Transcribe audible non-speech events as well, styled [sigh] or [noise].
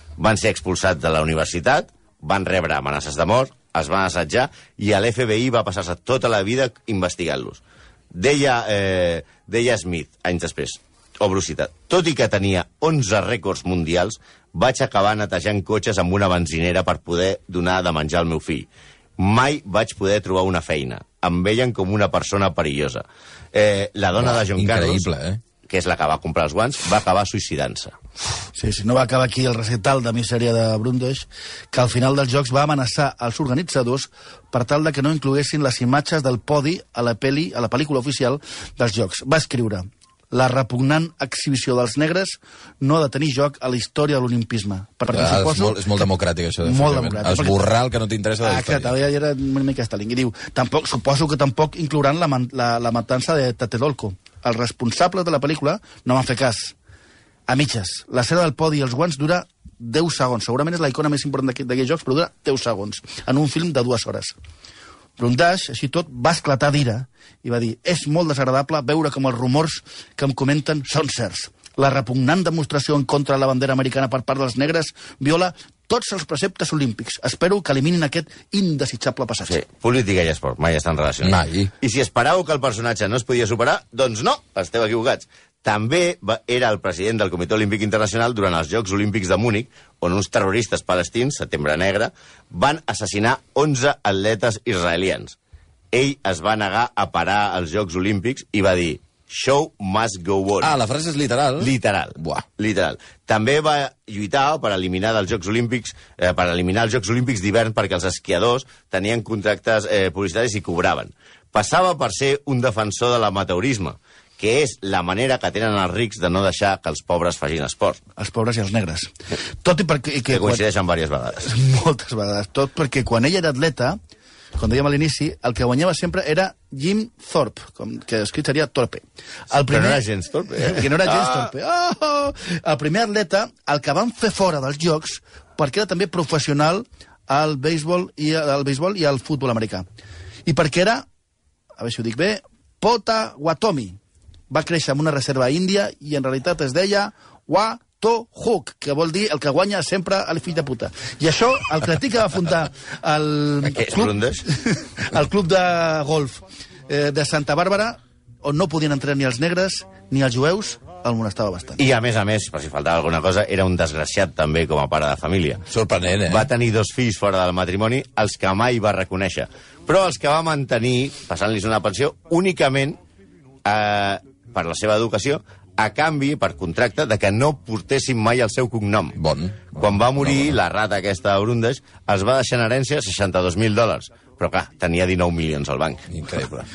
Van ser expulsats de la universitat, van rebre amenaces de mort, es van assetjar i a l'FBI va passar-se tota la vida investigant-los. Deia, eh, deia Smith, anys després, obro cita, tot i que tenia 11 rècords mundials, vaig acabar netejant cotxes amb una benzinera per poder donar de menjar al meu fill. Mai vaig poder trobar una feina. Em veien com una persona perillosa. Eh, la dona Uau, de John increïble, Carlos, eh? Que és la que va comprar els guants, va acabar suïcidant-se. Sí, sí, no va acabar aquí el recital de misèria de Brundage, que al final dels Jocs va amenaçar els organitzadors per tal de que no incloguessin les imatges del podi a la, peli, a la pel·lícula oficial dels Jocs. Va escriure la repugnant exhibició dels negres no ha de tenir joc a la història de l'olimpisme. Perquè Ah, és, suposo- molt, és molt democràtic, això. De Molt democràtic. Esborrar el que no t'interessa de la Ah, història. també era una mica Stalin. I diu, tampoc, suposo que tampoc inclouran la, la, la matança de Tlatelolco. Els responsables de la pel·lícula no van fer cas. A mitges. L'escena del podi i els guants dura 10 segons. Segurament és la icona més important d'aquest- d'aquests jocs, però dura 10 segons. En un film de dues hores. Brundage, així tot, va esclatar d'ira i va dir és molt desagradable veure com els rumors que em comenten són certs. La repugnant demostració en contra de la bandera americana per part dels negres viola tots els preceptes olímpics. Espero que eliminin aquest indesitjable passatge. Sí, política i esport, mai estan relacionats. Mai. I si esperàveu que el personatge no es podia superar, doncs no, esteu equivocats. També va, era el president del Comitè Olímpic Internacional durant els Jocs Olímpics de Múnich, on uns terroristes palestins, Setembre Negre, van assassinar 11 atletes israelians. Ell es va negar a parar els Jocs Olímpics i va dir «Show must go on». Ah, la frase és literal? Literal. Buah. Literal. També va lluitar per eliminar dels Jocs Olímpics, eh, per eliminar els Jocs Olímpics d'hivern perquè els esquiadors tenien contractes eh, publicitaris i cobraven. Passava per ser un defensor de l'amateurisme, que és la manera que tenen els rics de no deixar que els pobres facin esport. Els pobres i els negres. Tot i perquè... Que Que quan, coincideixen diverses vegades. [laughs] moltes vegades. Tot perquè quan ell era atleta, com dèiem a l'inici, el que guanyava sempre era Jim Thorpe, com que escrit seria Torpe. El Però no era gens Thorpe, eh? Que no era gens Ah! Thorpe. Oh! El primer atleta, el que van fer fora dels Jocs, perquè era també professional al béisbol i al béisbol i al futbol americà. I perquè era, a veure si ho dic bé, Potawatomi. Va créixer en una reserva índia i en realitat es deia Watohuk, que vol dir el que guanya sempre el fill de puta. I això, el cretí que va fundar el [laughs] club, [laughs] el club de golf eh, de Santa Bàrbara, on no podien entrar ni els negres ni els jueus, el molestava bastant. I, a més a més, per si faltava alguna cosa, era un desgraciat també com a pare de família. Sorprenent, eh? Va tenir dos fills fora del matrimoni, els que mai va reconèixer. Però els que va mantenir, passant-los una pensió, únicament eh, per la seva educació, a canvi, per contracte, de que no portessin mai el seu cognom. Bon. Quan va morir, la rata aquesta de Brundage es va deixar en herència 62.000 dòlars. Però, clar, tenia 19 milions al banc. Increïble.